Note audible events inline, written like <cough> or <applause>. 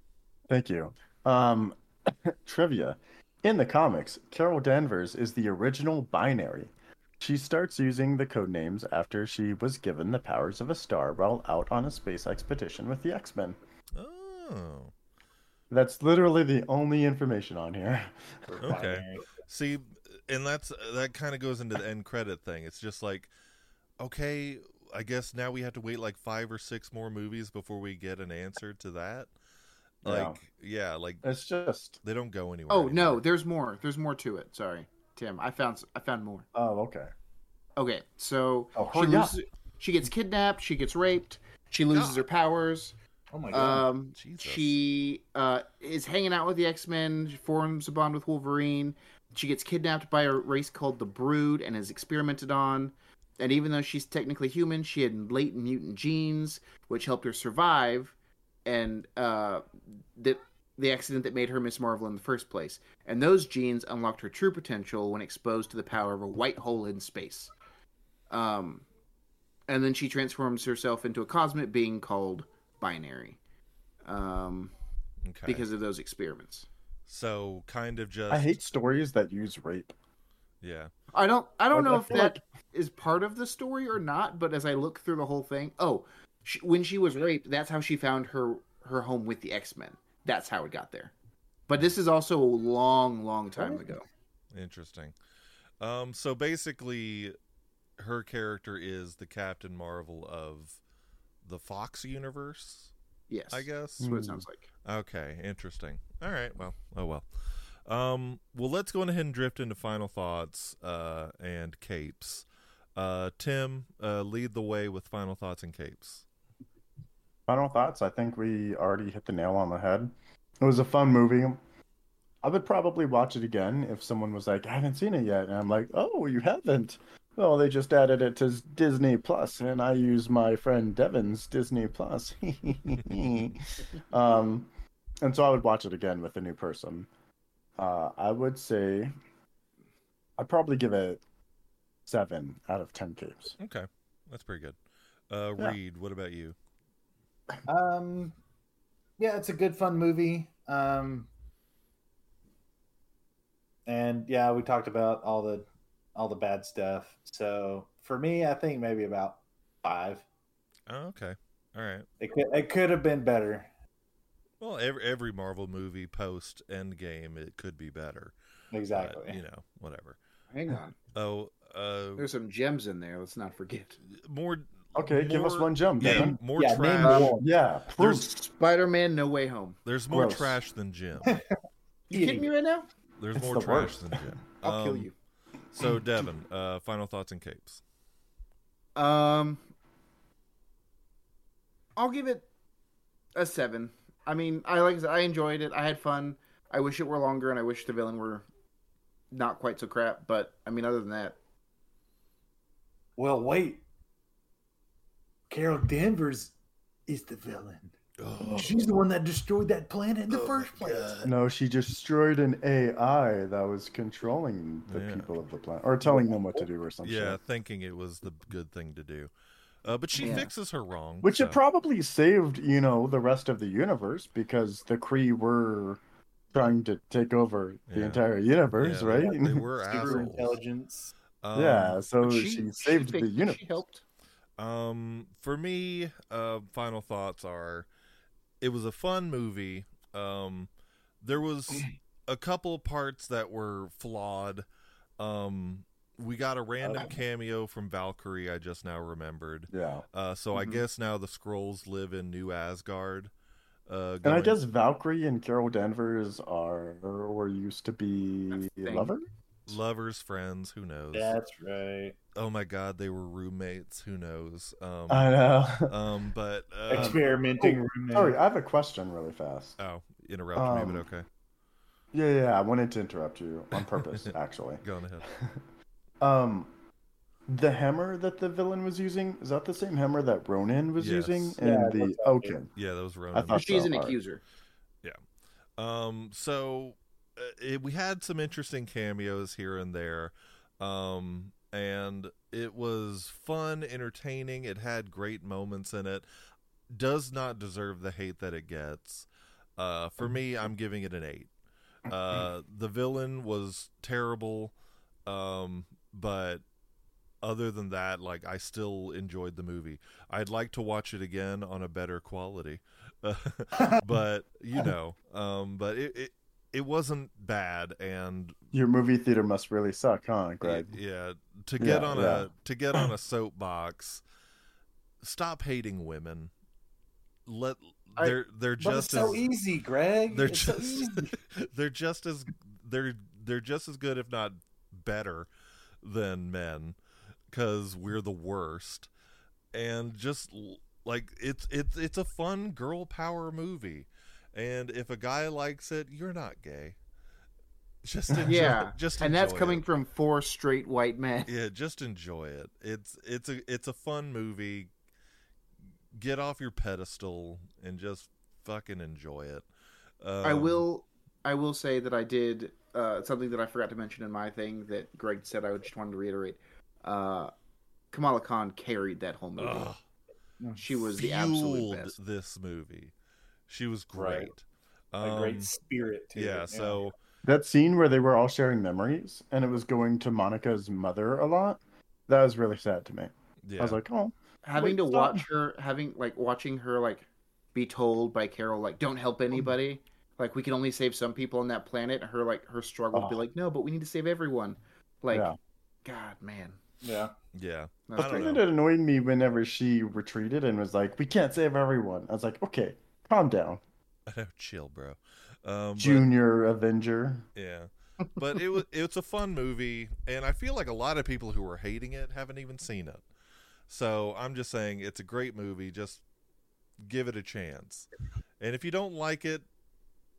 Thank you. Um, <coughs> trivia. In the comics, Carol Danvers is the original binary. She starts using the codenames after she was given the powers of a star while out on a space expedition with the X Men. Oh. That's literally the only information on here. <laughs> Binary. See, and that's that kind of goes into the end credit thing. It's just like okay, I guess now we have to wait like 5 or 6 more movies before we get an answer to that. Yeah. Like yeah, like It's just they don't go anywhere. Oh no, anymore. there's more. There's more to it. Sorry, Tim. I found I found more. oh okay. Okay, so Oh, she hurry up. loses, she gets kidnapped. She gets raped. She loses her powers. Oh my god. Um, Jesus. she uh, is hanging out with the X Men. She forms a bond with Wolverine. She gets kidnapped by a race called the Brood and is experimented on. And even though she's technically human, she had latent mutant genes, which helped her survive. And uh, the the accident that made her Miss Marvel in the first place. And those genes unlocked her true potential when exposed to the power of a white hole in space. Um, and then she transforms herself into a cosmic being called Binary um, okay. because of those experiments. so kind of just I hate stories that use rape. yeah. I don't I don't But I know if feel that is part of the story or not, but as I look through the whole thing, oh, she, when she was raped, that's how she found her her home with the X Men. That's how it got there. But this is also a long, long time ago. Interesting. Um, so basically, her character is the Captain Marvel of the Fox universe, Yes, I Hmm. guess. Mm. that's what it sounds like. Okay, interesting. All right, well, oh well. Um, well, let's go ahead and drift into final thoughts uh, and capes. Uh, Tim, uh, lead the way with final thoughts and capes. Final thoughts. I think we already hit the nail on the head. It was a fun movie. I would probably watch it again if someone was like, "I haven't seen it yet," and I'm like, "Oh, you haven't." Well, they just added it to Disney Plus, and I use my friend Devin's Disney Plus. <laughs> um, and so I would watch it again with a new person. Uh, I would say I'd probably give it seven out of ten capes. Okay, that's pretty good. Uh, Yeah. Reed, what about you? Um, yeah, it's a good, fun movie. Um, and yeah, we talked about all the all the bad stuff. So for me, I think maybe about five. Oh, okay. All right. It could it could have been better. Well, every, every Marvel movie post Endgame, it could be better. but, Exactly. you know, whatever. Hang on, Oh, uh, there's some gems in there. Let's not forget. more. Okay, give us more- one jump, Yeah, Devin. more Yeah, name trash. one. Yeah, There's- proof. Spider-Man: No Way Home. There's more Gross. trash than <laughs> Jim. You kidding me right now? There's It's more the trash worst. than Jim. I'll kill Um, you. So, Devin, uh, final thoughts and capes. Um, I'll give it a seven. I mean, I like I said, I enjoyed it. I had fun. I wish it were longer, and I wish the villain were not quite so crap. But I mean, other than that, Well, wait. Carol Danvers is the villain. Oh, Oh, She's the one that destroyed that planet in the first place. No, she destroyed an AI that was controlling the Yeah. people of the planet or telling them what to do or something. Yeah, thinking it was the good thing to do, uh, but she Yeah. fixes her wrong. Which so. it probably saved, you know, the rest of the universe because the Kree were trying to take over the Yeah. entire universe, Yeah, right? They <laughs> were Super assholes. intelligence. Um, yeah, so But she, saved the fixed- universe. She helped. Um, for me, uh, final thoughts are, it was a fun movie. Um, there <clears throat> was a couple parts that were flawed. Um, we got a random Oh. cameo from Valkyrie. I just now remembered. Yeah. Uh, so I Mm-hmm. Mhm. guess now the scrolls live in New Asgard. Uh, And I going- guess Valkyrie and Carol Danvers are or used to be Thing. lover. lovers, friends, who knows? That's right. Oh my God, they were roommates. Who knows? Um, I know. um, but uh, Experimenting roommate. <laughs> Sorry, I have a question really fast. oh, interrupt me, Um, but okay, Yeah, yeah, I wanted to interrupt you <laughs> on purpose, actually. go on ahead. Um, the hammer that the villain was using is that the same hammer that Ronan was Yes. using in Yeah, the that's what it okay? Yeah, that was Ronan. I thought She's so, an alright. accuser. Um, so uh, it, we had some interesting cameos here and there, um, and it was fun, entertaining. It had great moments in it. Does not deserve the hate that it gets. Uh, for me, I'm giving it an eight. Uh, the villain was terrible, um, but other than that, like I still enjoyed the movie. I'd like to watch it again on a better quality. <laughs> <laughs> but you know, um, but it, it it wasn't bad, and Your movie theater must really suck, huh, Greg? yeah, to get Yeah, on yeah. a to get on a soapbox, stop hating women. Let I- they're they're But it's just so as easy, Greg. they're It's so just easy. <laughs> they're just as they're they're just as good, if not better, than men, because we're the worst, and just l- like it's it's it's a fun girl power movie, and if a guy likes it, you're not gay. <laughs> Just enjoy, Yeah, just And that's enjoy coming it. from four straight white men. Yeah, just enjoy it. It's it's a it's a fun movie. Get off your pedestal and just fucking enjoy it. Um, I will I will say that I did uh, something that I forgot to mention in my thing that Greg said I just wanted to reiterate. Uh, Kamala Khan carried that whole movie. Ugh. she was the fueled absolute best. this movie. She was Right. great. a Um, great spirit to yeah, it, so That scene where they were all sharing memories and it was going to Monica's mother a lot. That was really sad to me. yeah. I was like, oh, Having Wait, to stop. watch her having like watching her like be told by Carol like don't help Um, anybody. Like we can only save some people on that planet. Her like her struggle to be Oh. like no, but we need to save everyone. Like Yeah. God, man. yeah. yeah. <laughs> That's I the don't thing know. that annoyed me whenever she retreated and was like, "We can't save everyone." I was like, "Okay, calm down, I know, Oh, chill, bro. Um, but- Junior Avenger." yeah. But it was it's a fun movie, and I feel like a lot of people who are hating it haven't even seen it. So I'm just saying it's a great movie. Just give it a chance, and if you don't like it,